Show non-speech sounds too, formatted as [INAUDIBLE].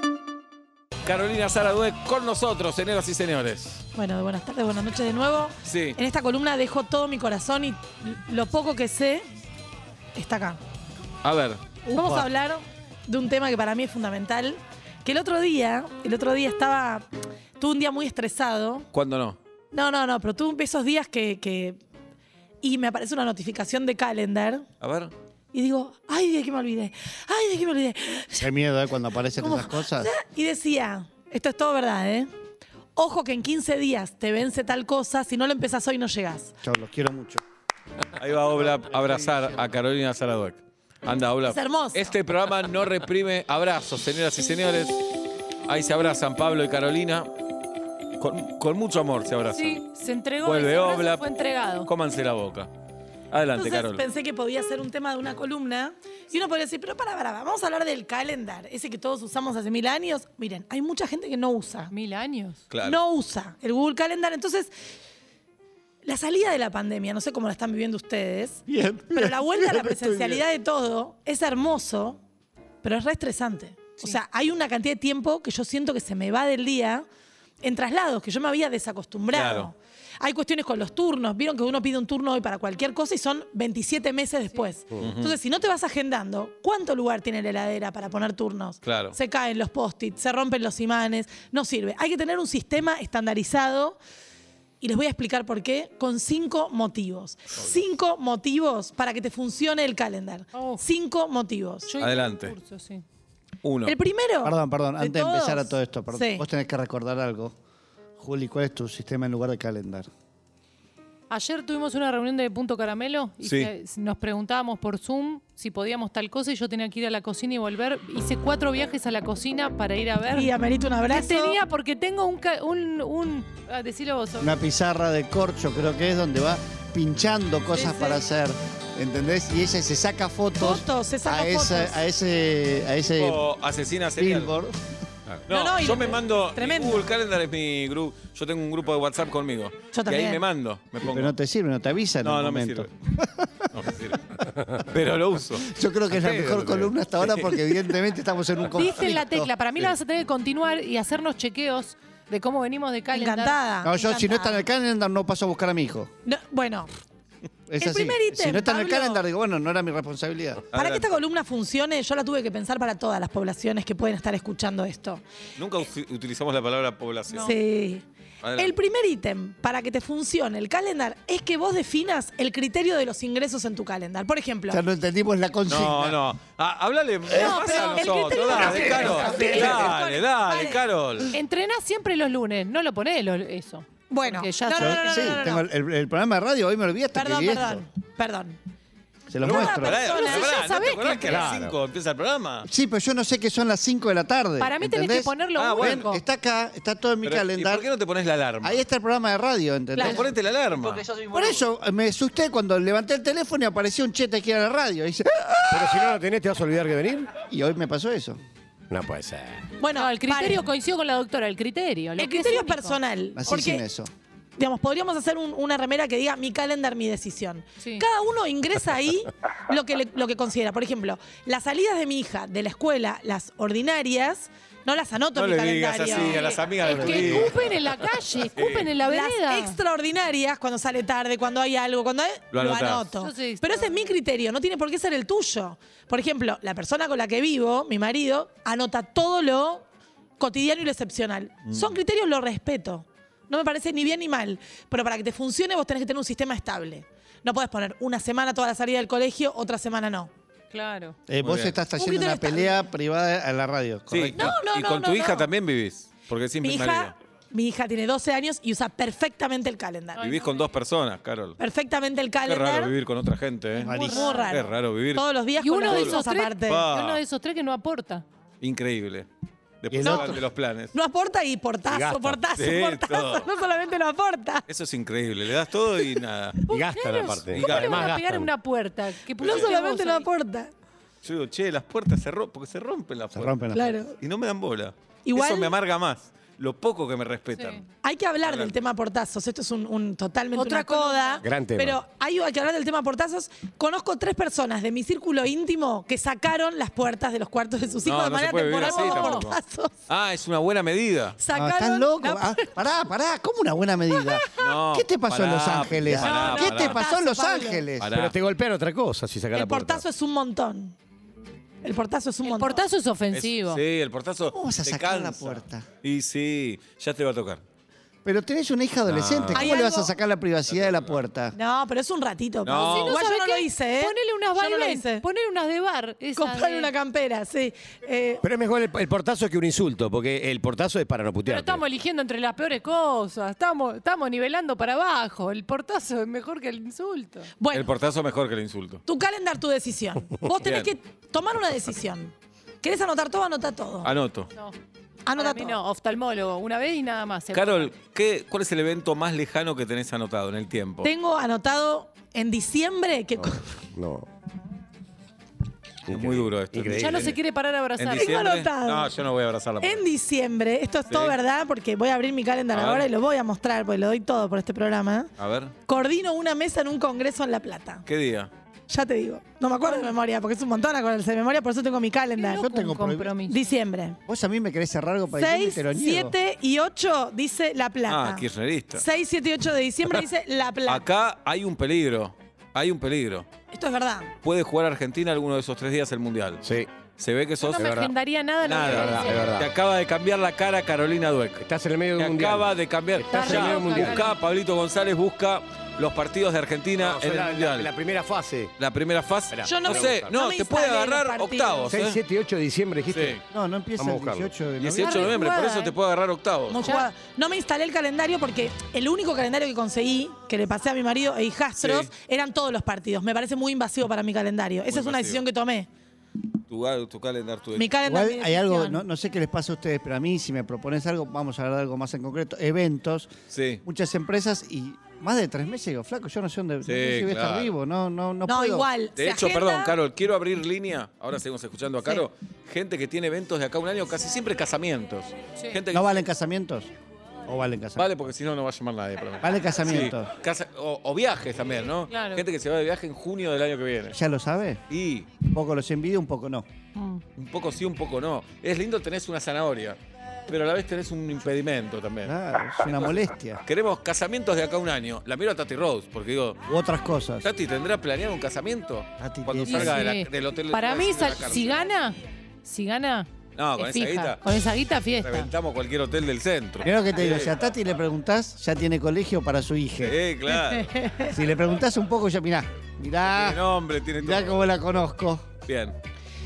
Carolina Sara Due con nosotros, señoras y señores. Bueno, buenas tardes, buenas noches de nuevo. Sí. En esta columna dejo todo mi corazón y lo poco que sé está acá. A ver. Vamos a hablar de un tema que para mí es fundamental. Que el otro día, el otro día estaba, tuve un día muy estresado. ¿Cuándo no? No, no, no, pero tuve esos días que, que- y me aparece una notificación de calendar A ver. y digo, ay, de qué me olvidé, ay, de qué me olvidé. Qué miedo, ¿eh? Cuando aparecen ¿Cómo? [LAUGHS] esas cosas. Y decía, esto es todo verdad, ¿eh? Ojo que en 15 días te vence tal cosa, si no lo empezás hoy no llegás. Yo los quiero mucho. Ahí va Oblap a abrazar a Carolina Sara Due. Anda, Oblap. Es hermoso. Este programa no reprime abrazos, señoras y señores. Ahí se abrazan Pablo y Carolina. Con, con mucho amor se abrazan. Sí, se entregó. Vuelve ese abrazo Oblap. Fue entregado. Cómanse la boca. Adelante, Entonces Carol. pensé que podía ser un tema de una columna. Y uno podría decir, pero para, para, vamos a hablar del calendar, ese que todos usamos hace mil años. Miren, hay mucha gente que no usa. Mil años. Claro. No usa el Google Calendar. Entonces, la salida de la pandemia, no sé cómo la están viviendo ustedes, Bien. pero la vuelta a la Estoy bien. presencialidad de todo es hermoso, pero es re estresante. O sea, hay una cantidad de tiempo que yo siento que se me va del día en traslados, que yo me había desacostumbrado. Claro. Hay cuestiones con los turnos. Vieron que uno pide un turno hoy para cualquier cosa y son 27 meses después. Entonces, si no te vas agendando, ¿cuánto lugar tiene la heladera para poner turnos? Claro. Se caen los post-it, se rompen los imanes, no sirve. Hay que tener un sistema estandarizado y les voy a explicar por qué con cinco motivos. Cinco motivos para que te funcione el calendar. Oh. Cinco motivos. Yo hice Adelante. un curso, sí. Uno. El primero. Perdón, perdón. Antes de empezar todos? a todo esto, perdón. Sí. Vos tenés que recordar algo. Juli, ¿cuál es tu sistema en lugar de calendar? Ayer tuvimos una reunión de Punto Caramelo y Sí. se- nos preguntábamos por Zoom si podíamos tal cosa y yo tenía que ir a la cocina y volver. Hice cuatro viajes a la cocina para ir a ver. Y amerita un ¿Qué abrazo. tenía? Porque tengo un... ca- un, un ah, decilo vos. Sol. Una pizarra de corcho, creo que es donde va pinchando cosas Sí, sí. para hacer. ¿Entendés? Y ella se saca fotos, Fotos, se saca a, ese, fotos. a ese, a ese O Oh, asesina serial. Ah. billboard. No, No, no, y yo lo- me mando. tremendo. Google Calendar es mi grupo. Yo tengo un grupo de WhatsApp conmigo. Yo Y ahí también. me mando. Me pongo. Pero no te sirve, no te avisa en no, el no me momento. sirve. No me sirve. [LAUGHS] Pero lo uso. Yo creo que es la A pedo, mejor te digo. columna hasta ahora porque evidentemente estamos en un conflicto. Diste en la tecla. Para mí la vas a tener que continuar y hacernos chequeos de cómo venimos de calendar. Encantada. No, yo si no está en encantada. el calendar no paso a buscar a mi hijo. No, bueno, Es El así. primer si ítem, no está en el Pablo. calendar, digo, bueno, no era mi responsabilidad. para que Adelante. esta columna funcione, yo la tuve que pensar para todas las poblaciones que pueden estar escuchando esto. Nunca usi- utilizamos la palabra población. Sí. Adelante. El primer ítem para que te funcione el calendar es que vos definas el criterio de los ingresos en tu calendar. Por ejemplo, Ya no entendimos la consigna. No, no. Ah, háblale no, pero a el nosotros. criterio Dale, de- Carol. Sí. Dale, dale, Vale. Carol. Entrenás siempre los lunes. No lo ponés lo- eso. bueno, Porque ya no, se- no, no, no, sí, no, no, no. tengo el- el, el programa de radio, hoy me olvidé hasta Perdón, que vi perdón, perdón. esto. Se lo No, muestro. pará. Pará, Pero pará, ¿no si ya te sabés acordás que- que a las Claro. 5 empieza el programa? Sí, pero yo no sé que son las 5 de la tarde. Para mí tenés que ¿entendés? ponerlo Ah, bueno. único. Está acá, está todo en mi Pero, ¿Y calendar. por qué no te pones la alarma? Ahí está el programa de radio, ¿entendés? No, ponete la alarma. Por eso eh, me asusté cuando levanté el teléfono y apareció un chete que era la radio. Y, dice, "Ah". Pero si no lo tenés, te vas a olvidar que venir. Y hoy me pasó eso. No puede ser. Bueno, No, el criterio paren. coincido con la doctora, el criterio. lo el que es criterio es único. personal. Así porque, sin eso. Digamos, podríamos hacer un- una remera que diga mi calendar, mi decisión. Sí. Cada uno ingresa ahí lo que, le- lo que considera. Por ejemplo, las salidas de mi hija de la escuela, las ordinarias, no las anoto No en mi le digas calendario. así a las amigas Es de que Rodrigo. escupen en la calle, escupen en la vereda. Las extraordinarias, cuando sale tarde, cuando hay algo, cuando hay, Lo lo, anotás. anoto. Yo soy extra. Pero ese es mi criterio, no tiene por qué ser el tuyo. Por ejemplo, la persona con la que vivo, mi marido, anota todo lo cotidiano y lo excepcional. Mm. Son criterios, lo respeto. No me parece ni bien ni mal. Pero para que te funcione, vos tenés que tener un sistema estable. No podés poner una semana toda la salida del colegio, otra semana no. Claro. Eh, Muy vos bien. estás Un haciendo criterio una estable. pelea privada a la radio, Sí, correcto. No, no, y no, con tu no, hija no. también vivís. Porque es Mi simple hija, mi hija tiene 12 años y usa perfectamente el calendario. Vivís con dos personas, Carol. Perfectamente el Qué calendario. raro vivir con otra gente, ¿eh? Muy Rarísimo. muy raro. Es raro vivir. Todos los días Y con uno las de cosas esos tres, aparte. y Pa. uno de esos tres que no aporta. Increíble. Y Después el hablan otro. de los planes. No aporta y portazo, Y gasta. portazo, Sí, portazo. todo. No solamente no aporta. Eso es increíble. Le das todo y nada. Y gastan aparte. Y ¿Cómo le además van a pegar gastan. en una puerta? Que No pusiste solamente vos no ahí? aporta. Yo digo, che, las puertas se rompen, porque se rompen las Se puertas. rompen las Claro. Y no me dan bola. Igual- Eso me amarga más. lo poco que me respetan. Sí. Hay que hablar del tema portazos. Esto es un, un totalmente Otra una coda. Gran tema. Pero hay, hay que hablar del tema portazos. Conozco tres personas de mi círculo íntimo que sacaron las puertas de los cuartos de sus hijos No, no de se manera puede vivir temporal así como tampoco. portazos. Ah, es una buena medida. Sacaron. estás loco. la- Ah, pará, pará, ¿cómo una buena medida? No, ¿Qué te pasó en Los pará, Ángeles? pará, ¿Qué pará. te pasó en Los Pablo. Ángeles? Pará. Pero te golpean otra cosa si sacas la el puerta. portazo es un montón. El portazo es un El montón. portazo es Es- sí, ofensivo. el portazo. ¿Cómo vas a te sacar la cansa. puerta? Y sí, ya te va a tocar. Pero tenés una hija adolescente, Hay ¿cómo le vas a algo- sacar la privacidad de la puerta? No, pero es un ratito. No. Si no Igual yo ¿sabe no lo qué? hice, ¿eh? Ponele unas Yo no lo Valens, hice. ponele unas de bar. esas Comprar de- una campera, sí. Eh, Pero es mejor el, el portazo que un insulto, porque el portazo es para no Pero putear. estamos eligiendo entre las peores cosas. Estamos, estamos nivelando para abajo. El portazo es mejor que el insulto. bueno, El portazo mejor que el insulto. tu calendar, tu decisión. Vos tenés Bien. que tomar una decisión. ¿Querés anotar todo? Anota todo. Anoto. No. Anota Para mí todo. no, oftalmólogo. Una vez y nada más. Carol, ¿qué, ¿cuál es el evento más lejano que tenés anotado en el tiempo? Tengo anotado en diciembre que. No. Es muy duro esto. Increíble. Ya no se quiere parar a ¿En abrazar. diciembre? anotado. No, yo no voy a abrazar la En puerta. diciembre, esto es todo verdad, porque voy a abrir mi calendar A ver. ahora y lo voy a mostrar, porque lo doy todo por este programa. A ver, Coordino una mesa en un congreso en La Plata. ¿qué día? Ah, Ya te digo. No me acuerdo de memoria, porque es un montón acordarse de memoria, por eso tengo mi calendar. Yo tengo un prohibido. compromiso. Diciembre. Vos a mí me querés cerrar algo para decirme y 6, te lo niego. 7 y 8 dice La Plata. Ah, kirchnerista. 6, 7 y 8 de diciembre dice La Plata. Acá hay un peligro. Hay un peligro. Esto es verdad. Puede jugar Argentina alguno de esos tres días el Mundial. Sí, Se ve que Yo sos... no me agendaría nada. en la Nada, vida. verdad, es verdad. Te acaba de cambiar la cara Carolina Dueck. estás en el medio Te de un mundial. acaba de cambiar. Estás en el Ya, medio mundial. busca, Pablito González busca los partidos de Argentina No, en son el la, la- Mundial. la primera fase. La primera fase. Esperá, Yo no me- sé, no no, me te puede instalé en los agarrar partidos. octavos. 6, ¿eh? 7 y 8 de diciembre dijiste. Sí. No, no empieza Vamos a el buscarlo. 18 de noviembre. 18 de noviembre, por jugada, eso te eh. puede agarrar octavos. Muy jugado. No me instalé el calendario porque el único calendario que conseguí, que le pasé a mi marido e hijastros, Sí. eran todos los partidos. Me parece muy invasivo para mi calendario. Esa es invasivo. una decisión que tomé. Tu, tu calendar, tu Mi calendario. Igual hay algo, no, no sé qué les pasa a ustedes, pero a mí si me propones algo, vamos a hablar de algo más en concreto, eventos, Sí. muchas empresas y más de tres meses digo, flaco, yo no sé dónde no sé si voy a claro. estar vivo, no, no, no, No, puedo. igual. De se hecho, agenda- perdón, Carol, quiero abrir línea. Ahora seguimos escuchando a Caro. Gente que tiene eventos de acá a un año, casi siempre casamientos. Gente que ¿No valen casamientos? ¿O valen casamientos? Vale, porque si no, no va a llamar nadie. probablemente. Vale casamientos. Sí. Casa- o, o viajes también, ¿no? Claro. Gente que se va de viaje en junio del año que viene. ¿Ya lo sabe? Y Un poco los envidio, un poco no. un poco sí, un poco no. Es lindo tenés una zanahoria, pero a la vez tenés un impedimento también. Claro, es una molestia. Queremos casamientos de acá a un año. La miro a Tati Rose, porque digo, U otras cosas. Tati, ¿tendrá planeado un casamiento? Tati cuando Sí, tiene- salga de la- sí. del hotel. Para mí, de la sal- cárcel. si gana, si gana, No, es con esa fija. guita Con esa guita, fiesta. reventamos cualquier hotel del centro. Mirá lo que te digo, si a Tati le preguntás, ya tiene colegio para su hija. Sí, claro. [LAUGHS] Si le preguntás un poco, ya mirá, Ah. Tiene mirá, nombre, tiene mirá todo. cómo la conozco. Bien.